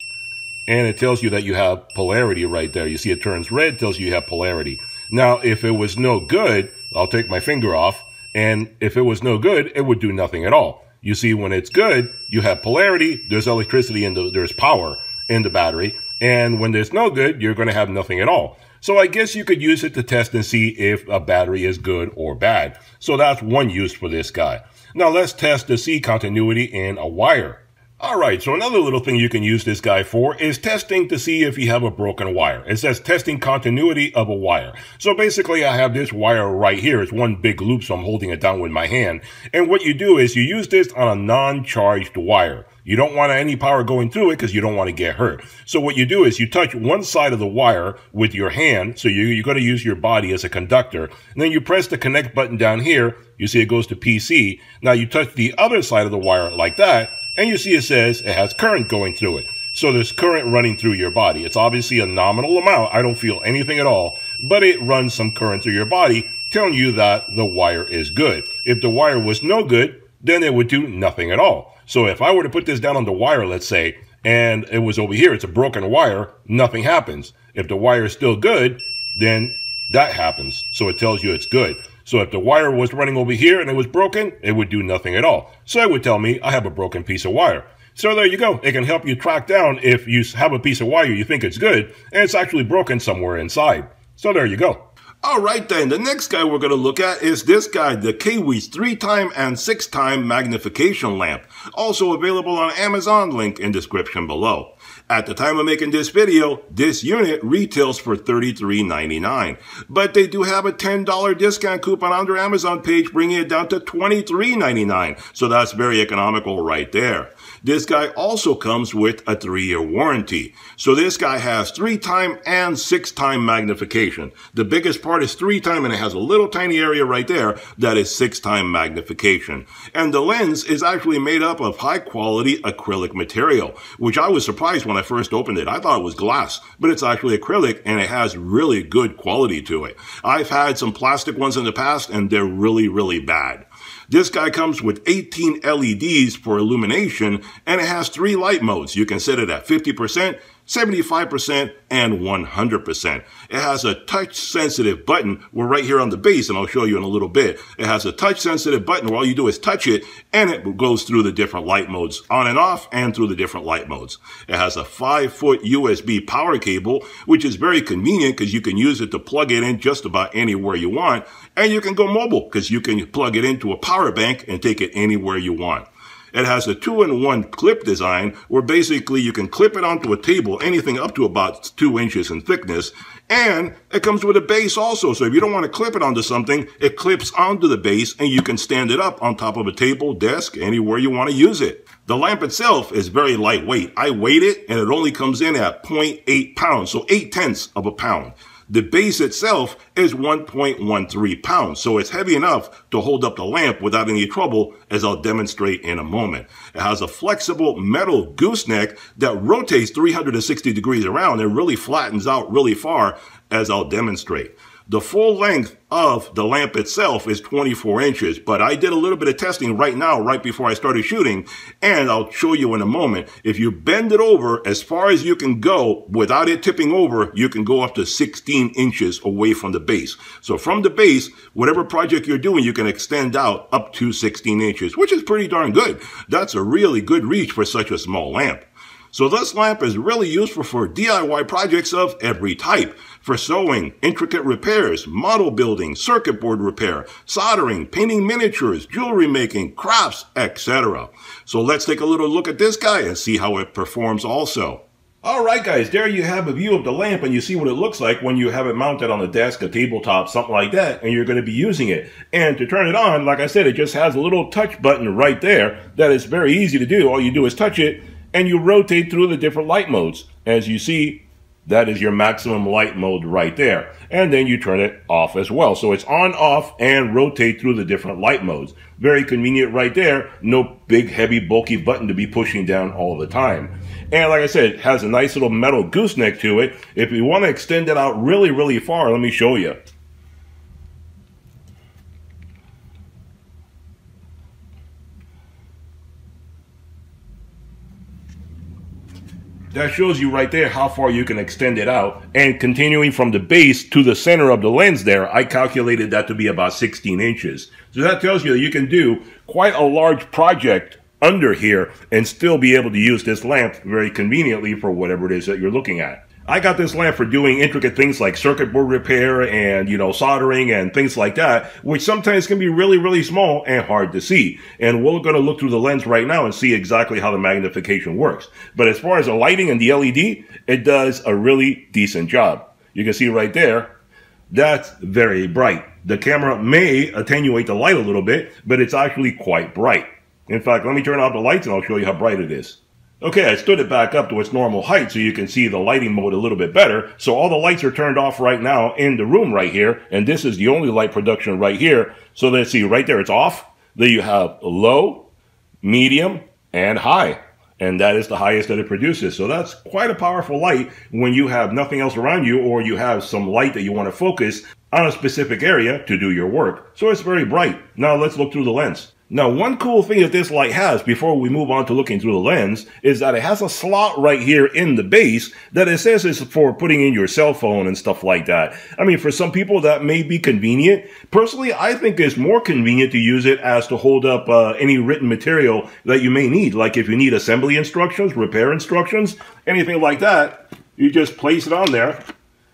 and it tells you that you have polarity right there. You see it turns red, tells you you have polarity. Now, if it was no good, I'll take my finger off, and if it was no good, it would do nothing at all. You see, when it's good, you have polarity, there's electricity and the, there's power in the battery. And when there's no good, you're going to have nothing at all. So I guess you could use it to test and see if a battery is good or bad. So that's one use for this guy. Now let's test to see continuity in a wire. Alright, so another little thing you can use this guy for is testing to see if you have a broken wire. It says testing continuity of a wire. So basically I have this wire right here. It's one big loop, so I'm holding it down with my hand. And what you do is you use this on a non-charged wire. You don't want any power going through it because you don't want to get hurt. So what you do is you touch one side of the wire with your hand. So you, you're going to use your body as a conductor. And then you press the connect button down here. You see it goes to PC. Now you touch the other side of the wire like that and you see it says it has current going through it. So there's current running through your body. It's obviously a nominal amount. I don't feel anything at all, but it runs some current through your body, telling you that the wire is good. If the wire was no good, then it would do nothing at all. So if I were to put this down on the wire, let's say, and it was over here, it's a broken wire, nothing happens. If the wire is still good, then that happens. So it tells you it's good. So if the wire was running over here and it was broken, it would do nothing at all. So it would tell me I have a broken piece of wire. So there you go. It can help you track down if you have a piece of wire you think it's good and it's actually broken somewhere inside. So there you go. All right then, the next guy we're going to look at is this guy, the Kaiweets 3-time and 6-time magnification lamp. Also available on Amazon, link in description below. At the time of making this video, this unit retails for $33.99. But they do have a $10 discount coupon on their Amazon page, bringing it down to $23.99. So that's very economical right there. This guy also comes with a three-year warranty. So this guy has three-time and six-time magnification. The biggest part is three-time and it has a little tiny area right there that is six-time magnification. And the lens is actually made up of high-quality acrylic material, which I was surprised when I first opened it. I thought it was glass, but it's actually acrylic and it has really good quality to it. I've had some plastic ones in the past and they're really, really bad. This guy comes with 18 LEDs for illumination and it has three light modes. You can set it at 50%, 75%, and 100%. It has a touch sensitive button. We're right here on the base, and I'll show you in a little bit. It has a touch sensitive button where all you do is touch it, and it goes through the different light modes, on and off, and through the different light modes. It has a 5 foot USB power cable, which is very convenient because you can use it to plug it in just about anywhere you want. And you can go mobile because you can plug it into a power bank and take it anywhere you want. It has a two-in-one clip design where basically you can clip it onto a table, anything up to about two inches in thickness, and it comes with a base also. So if you don't want to clip it onto something, it clips onto the base and you can stand it up on top of a table, desk, anywhere you want to use it. The lamp itself is very lightweight. I weighed it and it only comes in at 0.8 pounds, so 8 tenths of a pound. The base itself is 1.13 pounds, so it's heavy enough to hold up the lamp without any trouble, as I'll demonstrate in a moment. It has a flexible metal gooseneck that rotates 360 degrees around and really flattens out really far, as I'll demonstrate. The full length of the lamp itself is 24 inches, but I did a little bit of testing right now, right before I started shooting, and I'll show you in a moment. If you bend it over as far as you can go without it tipping over, you can go up to 16 inches away from the base. So from the base, whatever project you're doing, you can extend out up to 16 inches, which is pretty darn good. That's a really good reach for such a small lamp. So this lamp is really useful for DIY projects of every type. For sewing, intricate repairs, model building, circuit board repair, soldering, painting miniatures, jewelry making, crafts, etc. So let's take a little look at this guy and see how it performs also. Alright guys, there you have a view of the lamp and you see what it looks like when you have it mounted on a desk, a tabletop, something like that, and you're going to be using it. And to turn it on, like I said, it just has a little touch button right there that is very easy to do. All you do is touch it and you rotate through the different light modes. As you see, that is your maximum light mode right there. And then you turn it off as well. So it's on, off, and rotate through the different light modes. Very convenient right there. No big, heavy, bulky button to be pushing down all the time. And like I said, it has a nice little metal gooseneck to it. If you want to extend it out really, really far, let me show you. That shows you right there how far you can extend it out. And continuing from the base to the center of the lens there, I calculated that to be about 16 inches. So that tells you that you can do quite a large project under here and still be able to use this lamp very conveniently for whatever it is that you're looking at. I got this lamp for doing intricate things like circuit board repair and, you know, soldering and things like that, which sometimes can be really, really small and hard to see. And we're going to look through the lens right now and see exactly how the magnification works. But as far as the lighting and the LED, it does a really decent job. You can see right there, that's very bright. The camera may attenuate the light a little bit, but it's actually quite bright. In fact, let me turn off the lights and I'll show you how bright it is. Okay, I stood it back up to its normal height so you can see the lighting mode a little bit better. So all the lights are turned off right now in the room right here. And this is the only light production right here. So let's see, right there it's off. Then you have low, medium, and high. And that is the highest that it produces. So that's quite a powerful light when you have nothing else around you or you have some light that you want to focus on a specific area to do your work. So it's very bright. Now let's look through the lens. Now, one cool thing that this light has before we move on to looking through the lens is that it has a slot right here in the base that it says is for putting in your cell phone and stuff like that. I mean, for some people that may be convenient. Personally, I think it's more convenient to use it as to hold up uh, any written material that you may need. Like if you need assembly instructions, repair instructions, anything like that, you just place it on there